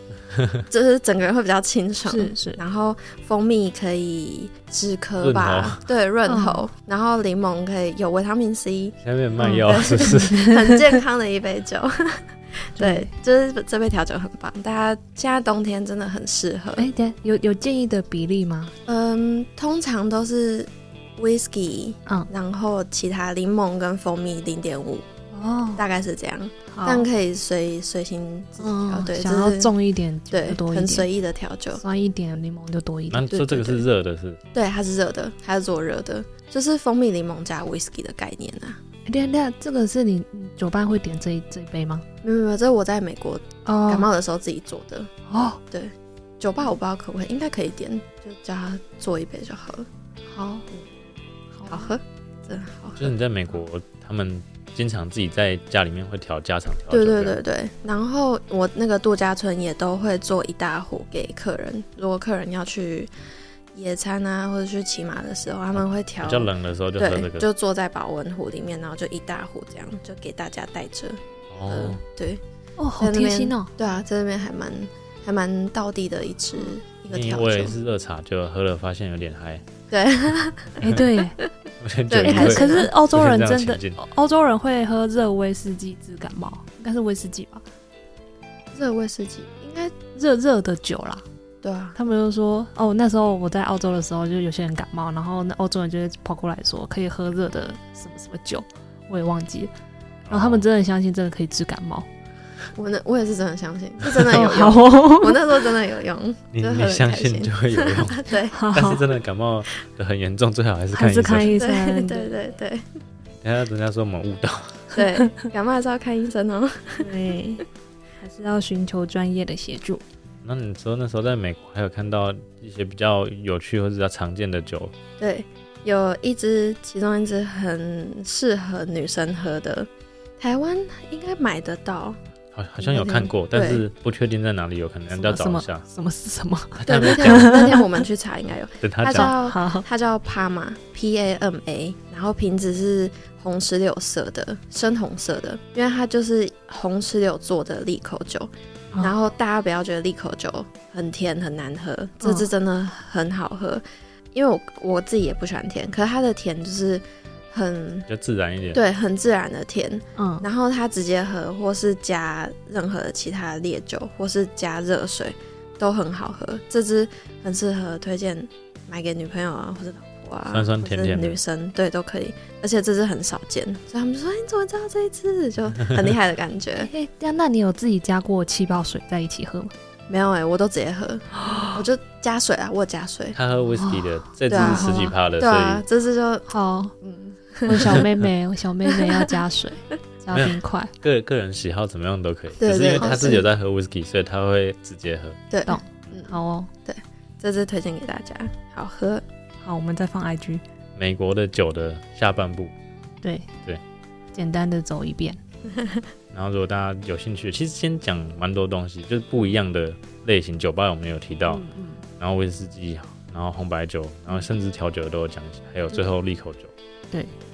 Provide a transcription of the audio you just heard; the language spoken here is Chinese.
就是整个人会比较清爽。是是，然后蜂蜜可以止咳润吧喉，对润喉，然后柠檬可以有维他命 C，下面卖嗯药 是不是？很健康的一杯酒。 对，就是这杯调酒很棒，大家现在冬天真的很适合。哎，等一下有有建议的比例吗？嗯，通常都是 whisky，嗯，然后其他柠檬跟蜂蜜零点五，哦，大概是这样，好但可以随随心自己调。嗯，对，想这要是重一点就对，多一很点，随意的调酒。酸一点柠檬就多一点。那说这个是热的，是对，它是热的，它是做热的，就是蜂蜜柠檬加 whisky 的概念啊。哎等一下等一下，这个是你你酒吧会点这一这一杯吗？没有没有，这是我在美国哦感冒的时候自己做的。哦，酒吧我不知道可不可以，应该可以点，就叫他做一杯就好了。好，好喝，真的好喝。就是你在美国，他们经常自己在家里面会调家常调酒。对对对对，然后我那个度假村也都会做一大壶给客人，如果客人要去野餐啊，或者去骑马的时候，他们会调哦比较冷的时候就喝这对，个。就坐在保温壶里面，然后就一大壶这样，就给大家带着。哦，对哦，好贴心哦。对啊，在那边还蛮还蛮道地的一支一个因调为酒，是热茶，就喝了发现有点嗨， 对，哎， 对耶，我觉得酒对精还可是可会是欧洲人出真现这样的的情境，欧洲人会喝热威士忌治感冒，应该是威士忌吧？热威士忌应该热热的酒啦，对啊，他们就说哦，那时候我在澳洲的时候，就有些人感冒，然后那欧洲人就会跑过来说可以喝热的什么什么酒，我也忘记了。然后他们真的相信真的可以治感冒，我那我也是真的相信，是真 的有好用。哦， 我那时候真的有用， 你就喝得你很相开信心就会有 用，对 好但好是，真的感冒的很严重，最好还是看还医是生。看医对对 生，对对等下人家说我们误导， 对，感冒还是要看医生哦。对，还是要寻求专业的协助。那你说那时候在美国还有看到一些比较有趣或者比较常见的酒，对，有一支，其中一支很适合女生喝的，台湾应该买得到。好好像有看嗯过，但是不确定在哪里有，可能要什找么一下。什么是什么？对，那天 那天我们去查，应该有。等他它讲，叫好，它叫 Pama P A M A，然后瓶子是红石榴色的，深红色的，因为它就是红石榴做的利口酒。哦然后大家不要觉得利口酒很甜很难喝，这支真的很好喝，因为我我自己也不喜欢甜，可是它的甜就是很比较自然一点。对很自然的甜，嗯，然后它直接喝，或是加任何其他烈酒，或是加热水，都很好喝，这支很适合推荐买给女朋友啊，或者老婆啊，酸酸甜甜的或者女生对都可以，而且这支很少见，所以他们就说、哎你怎么知道这一支，就很厉害的感觉。 哎、那那你有自己加过气泡水在一起喝吗？没有哎、我都直接喝，我就加水啊，我有加 水。他喝 whisky 的，这支对啊是十几趴的，对啊，这支就好，嗯，我小妹妹，我小妹妹要加水，加没有冰块。所以个个人喜好怎么样都可以。对哦只是因为对他自己有在喝 whisky，所以他会直接喝。对，懂嗯，好哦，这支推荐给大家，好喝。好，我们再放 IG，美国的酒的下半部，对对，简单的走一遍。然后如果大家有兴趣，其实先讲蛮多东西，就是不一样的类型酒吧我们有提到，嗯嗯，然后威士忌，然后红白酒，然后甚至调酒都有讲，还有最后利口酒。嗯对，